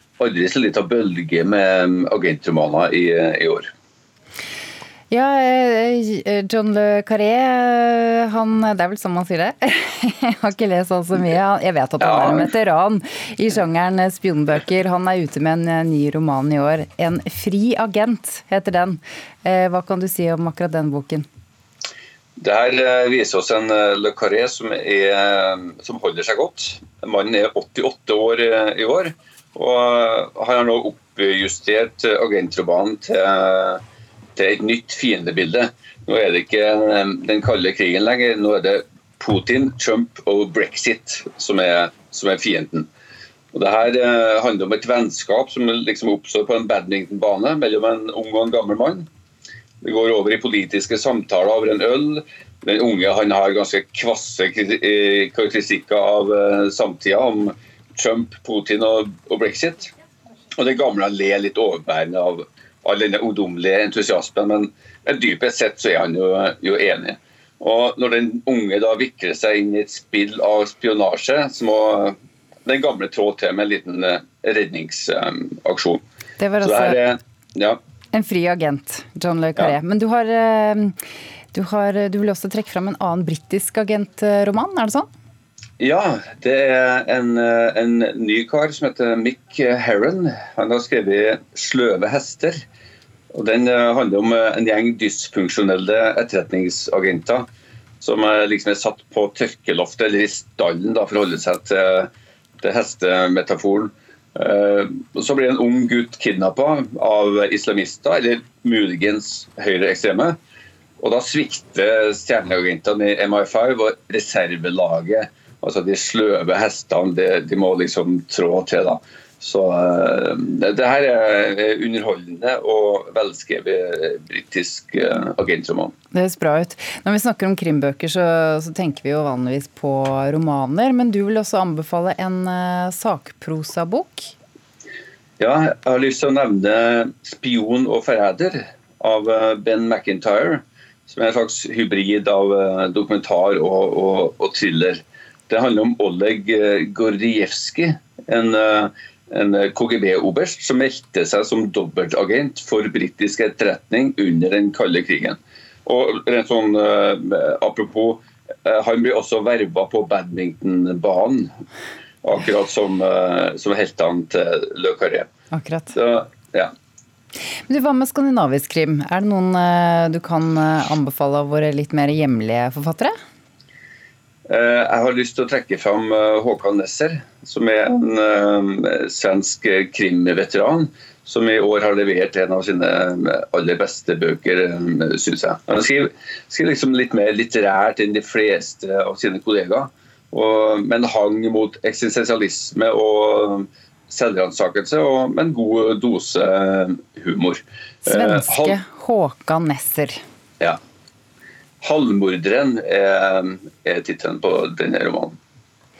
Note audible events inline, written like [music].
aldri så lita bølge med agentromaner i, i år. Ja, John Le Carré, han, det er vel sånn man sier det? [laughs] Jeg har ikke lest han så mye. Jeg vet at han er en veteran i sjangeren spionbøker. Han er ute med en ny roman i år. 'En fri agent' heter den. Hva kan du si om akkurat den boken? Det her viser oss en Le Carré som, er, som holder seg godt. Mannen er 88 år i år, og han har nå oppjustert agentromanen til til et nytt fiendebilde. Nå er det ikke den kalde krigen lenger. Nå er det Putin, Trump og brexit som er, som er fienden. Og det her eh, handler om et vennskap som liksom oppstår på en badmintonbane mellom en ung og en gammel mann. Det går over i politiske samtaler over en øl. Den unge han har ganske kvasse karakteristikker av uh, samtida om Trump, Putin og, og brexit. Og den gamle ler litt overbærende av all denne ungdommelige entusiasmen, men, dypest sett så er han jo, jo, enig. Og Når den unge da vikler seg inn i et spill av spionasje, så må den gamle trå til med en liten redningsaksjon. Det var altså det er, ja. en fri agent, John Le Carré. Ja. Men du har, du har, du vil også trekke fram en annen britisk agentroman, er det sånn? Ja, det er en, en, ny kar som heter Mick Herron. Han har skrevet 'Sløve hester'. Og Den handler om en gjeng dysfunksjonelle etterretningsagenter som liksom er satt på tørkeloftet eller i stallen da, for å holde seg til, til hestemetaforen. Så blir en ung gutt kidnappa av islamister, eller muligens høyreekstreme. Og da svikter stjerneagentene i MI5 og reservelaget, altså de sløve hestene, de, de må liksom trå til. da. Så uh, det her er underholdende og velskrevet britisk uh, agentroman. Det høres bra ut. Når vi snakker om krimbøker, så, så, tenker vi jo vanligvis på romaner. Men du vil også anbefale en uh, sakprosabok? Ja, jeg har lyst til å nevne 'Spion og forræder' av Ben McIntyre som er en slags hybrid av eh, dokumentar og, og, og thriller. Det handler om Oleg eh, en, eh, en KGB-oberst som meldte seg som dobbeltagent for britisk etterretning under den kalde krigen. Og rent sånn, Apropos, han blir også verva på badmintonbanen. Akkurat som, som heltene til Le Carré. Akkurat. Så, ja. Men du, Hva med skandinavisk krim? Er det noen eh, du kan eh, anbefale av våre litt mer hjemlige forfattere? Eh, jeg har lyst til å trekke fram Håkan Nesser, som er en svensk krimveteran. Som i år har levert en av sine aller beste bøker, syns jeg. Han skriver, skriver liksom litt mer litterært enn de fleste av sine kollegaer. Og, men hang mot eksistensialisme og selvransakelse og en god dose humor. Svenske eh, Håkan Nesser. Ja. 'Halvmorderen' er, er tittelen på denne romanen.